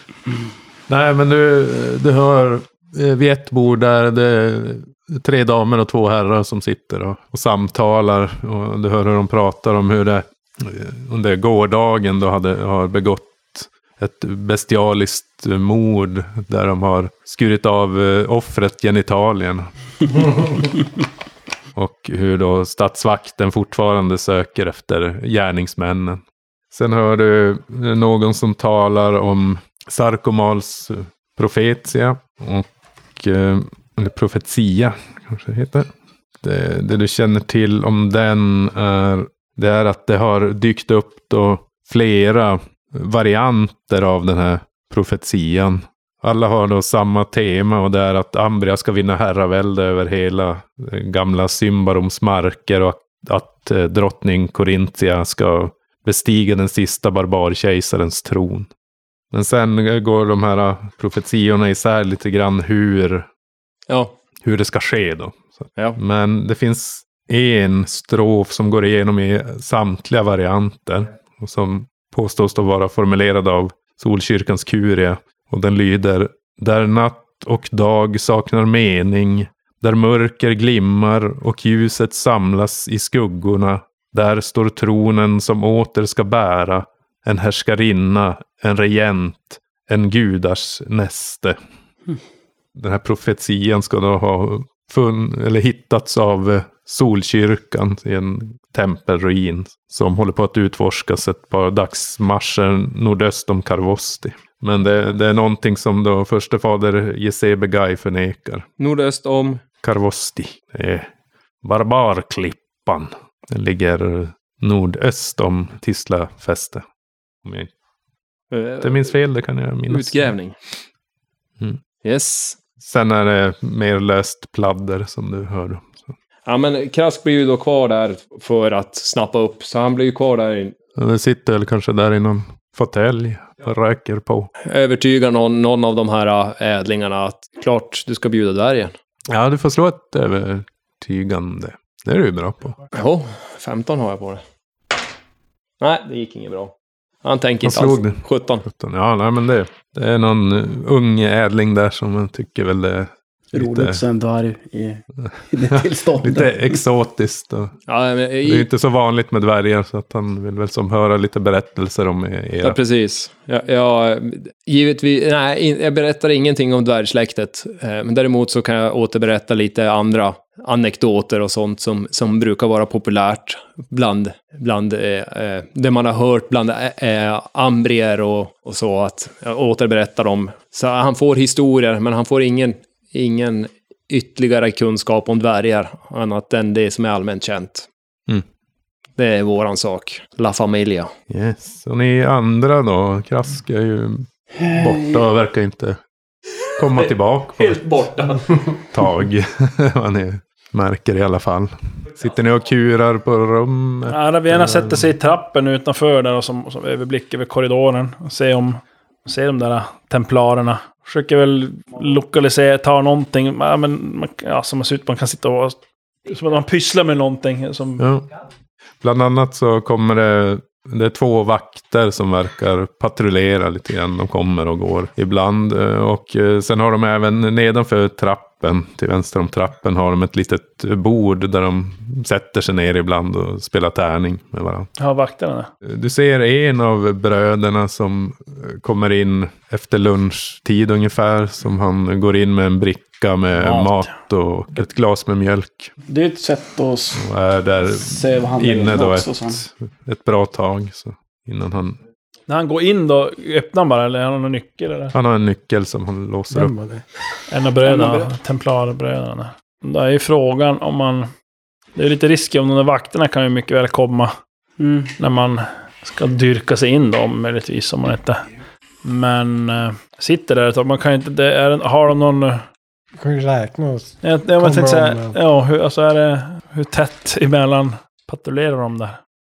Nej, men du, du hör eh, vid ett bord där det är tre damer och två herrar som sitter och, och samtalar. Och du hör hur de pratar om hur det eh, under gårdagen då hade, har begått ett bestialiskt eh, mord där de har skurit av eh, offret genitalien. och hur då statsvakten fortfarande söker efter gärningsmännen. Sen hör du någon som talar om Sarkomals eh, profetia. Och, eh, eller profetia kanske det heter. Det, det du känner till om den är, det är att det har dykt upp då flera varianter av den här profetian. Alla har då samma tema och det är att Ambria ska vinna herravälde över hela eh, gamla Symbaroms marker och att, att eh, drottning Corinthia ska bestiga den sista barbarkejsarens tron. Men sen eh, går de här eh, profetiorna isär lite grann hur, Ja. hur det ska ske då. Så. Ja. Men det finns en strof som går igenom i samtliga varianter och som påstås då vara formulerad av Solkyrkans kurie. Och den lyder Där natt och dag saknar mening, där mörker glimmar och ljuset samlas i skuggorna, där står tronen som åter ska bära en härskarinna, en regent, en gudars näste. Den här profetian ska då ha funn, eller hittats av eh, Solkyrkan i en tempelruin som håller på att utforskas ett par dagsmarscher nordöst om Karvosti. Men det, det är någonting som då förste fader Jesebe Gai förnekar. Nordöst om? eh, Karvosti. Det är Barbarklippan. Den ligger nordöst om Tislafäste. Om jag eh, inte minns fel, det kan jag minnas. Utgrävning. Mm. Yes. Sen är det mer löst pladder som du hör. Ja, men Krask blir ju då kvar där för att snappa upp, så han blir ju kvar där. i- Det sitter väl kanske där i någon fåtölj och röker på. Övertygar någon, någon av de här äh, ädlingarna att klart du ska bjuda där igen. Ja, du får slå ett övertygande. Det är du ju bra på. Jo, 15 har jag på det. Nej, det gick inget bra. Han tänker Vad inte alls. slog du? 17. Ja, nej, men det, det är någon eh, ung ädling där som man tycker väl det är Roligt lite, sen dvärg i, i det tillståndet. lite exotiskt. Och, Ja, men, det är ju i, inte så vanligt med dvärgar så att han vill väl som höra lite berättelser om ja, era. precis. Jag, jag, givetvis, nej, in- jag berättar ingenting om dvärgsläktet. eh, Men däremot så kan jag återberätta lite andra anekdoter och sånt som, som brukar vara populärt bland, bland eh, eh, det man har hört bland eh, ambrier och, och så. Att jag återberättar dem. Så han får historier, men han får ingen, ingen ytterligare kunskap om dvärgar annat än det som är allmänt känt. Mm. Det är våran sak. La Familia. Yes. Och ni andra då? Krask är ju borta och verkar inte komma tillbaka på Helt borta. ett tag. Vad ni märker i alla fall. Sitter ni och kurar på rummet? Ja, Ravena sätter sig i trappen utanför där och som, som överblick över korridoren. Och ser om, ser de där templarerna. Försöker väl lokalisera, ta någonting, ja, men, man- ja, som ser ut man kan sitta och... Som att man pysslar med någonting. Som, Ja. Bland annat så kommer det, det är två vakter som verkar patrullera lite grann. De kommer och går ibland. eh, Och eh, sen har de även nedanför trappen, till vänster om trappen, har de ett litet bord där de sätter sig ner ibland och spelar tärning med varandra. ja, vakterna där. Du ser en av bröderna som eh, kommer in efter lunchtid ungefär. Som han går in med en bricka med Mat. mat, och ett glas med mjölk. Det är ett sätt att s- Och är där se vad han inne vill då också, ett, så han- ett bra tag. Så innan han, När han går in då, öppnar han bara eller har han någon nyckel eller? han har en nyckel som han låser upp. Vem var det? En av En av bröderna, brö- templarbröderna. Då är ju frågan om man... Det är lite riskigt om de där vakterna kan ju mycket väl komma Mm. när man ska dyrka sig in dem möjligtvis om man inte... Men eh, sitter där ett tag, man kan ju inte... Det är, har de någon... eh, Vi kan ju räkna oss. Jag, jag, jag tänkte Kommer de, säga, ja, hur, alltså är det... Hur tätt emellan patrullerar de där?